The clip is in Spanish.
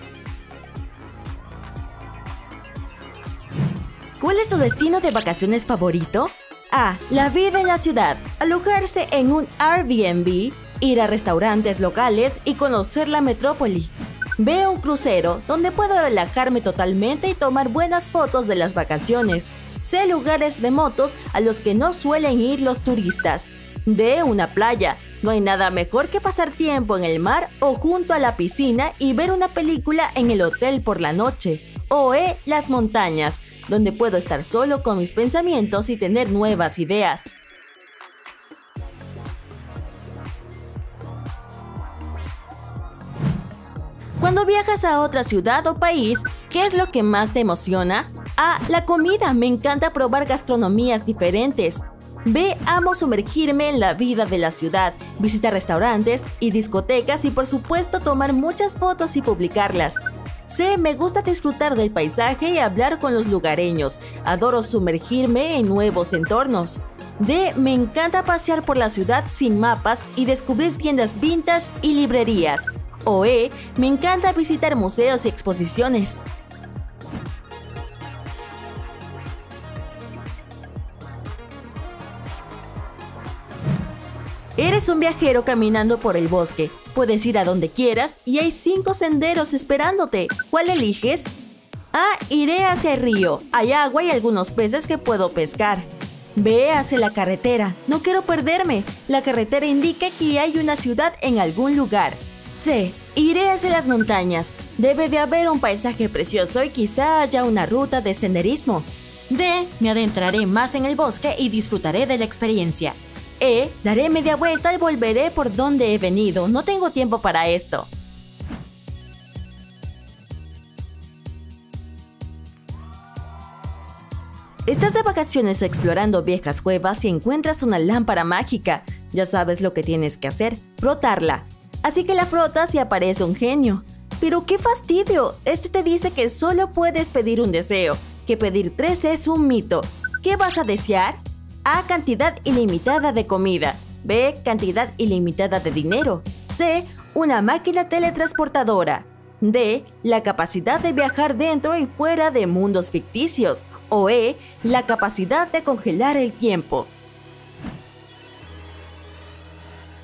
¿Cuál es tu destino de vacaciones favorito? A. La vida en la ciudad. Alojarse en un Airbnb. ir a restaurantes locales y conocer la metrópoli. B. Un crucero, donde puedo relajarme totalmente y tomar buenas fotos de las vacaciones. C. Lugares remotos a los que no suelen ir los turistas. D. Una playa. No hay nada mejor que pasar tiempo en el mar o junto a la piscina y ver una película en el hotel por la noche. O E. Las montañas, donde puedo estar solo con mis pensamientos y tener nuevas ideas. Cuando viajas a otra ciudad o país, ¿qué es lo que más te emociona? A. La comida. Me encanta probar gastronomías diferentes. B. Amo sumergirme en la vida de la ciudad, visitar restaurantes y discotecas y por supuesto tomar muchas fotos y publicarlas. C. Me gusta disfrutar del paisaje y hablar con los lugareños. Adoro sumergirme en nuevos entornos. D. Me encanta pasear por la ciudad sin mapas y descubrir tiendas vintage y librerías. O E. Me encanta visitar museos y exposiciones. Eres un viajero caminando por el bosque. Puedes ir a donde quieras y hay cinco senderos esperándote. ¿Cuál eliges? A. Iré hacia el río. Hay agua y algunos peces que puedo pescar. B. Hacia la carretera. No quiero perderme. La carretera indica que hay una ciudad en algún lugar. C. Iré hacia las montañas. Debe de haber un paisaje precioso y quizá haya una ruta de senderismo. D. Me adentraré más en el bosque y disfrutaré de la experiencia. E. Daré media vuelta y volveré por donde he venido. No tengo tiempo para esto. Estás de vacaciones explorando viejas cuevas y encuentras una lámpara mágica. Ya sabes lo que tienes que hacer, frotarla. Así que la frotas y aparece un genio. Pero qué fastidio, este te dice que solo puedes pedir un deseo, que pedir tres es un mito. ¿Qué vas a desear? A. Cantidad ilimitada de comida. B. Cantidad ilimitada de dinero. C. Una máquina teletransportadora. D. La capacidad de viajar dentro y fuera de mundos ficticios. O E. La capacidad de congelar el tiempo.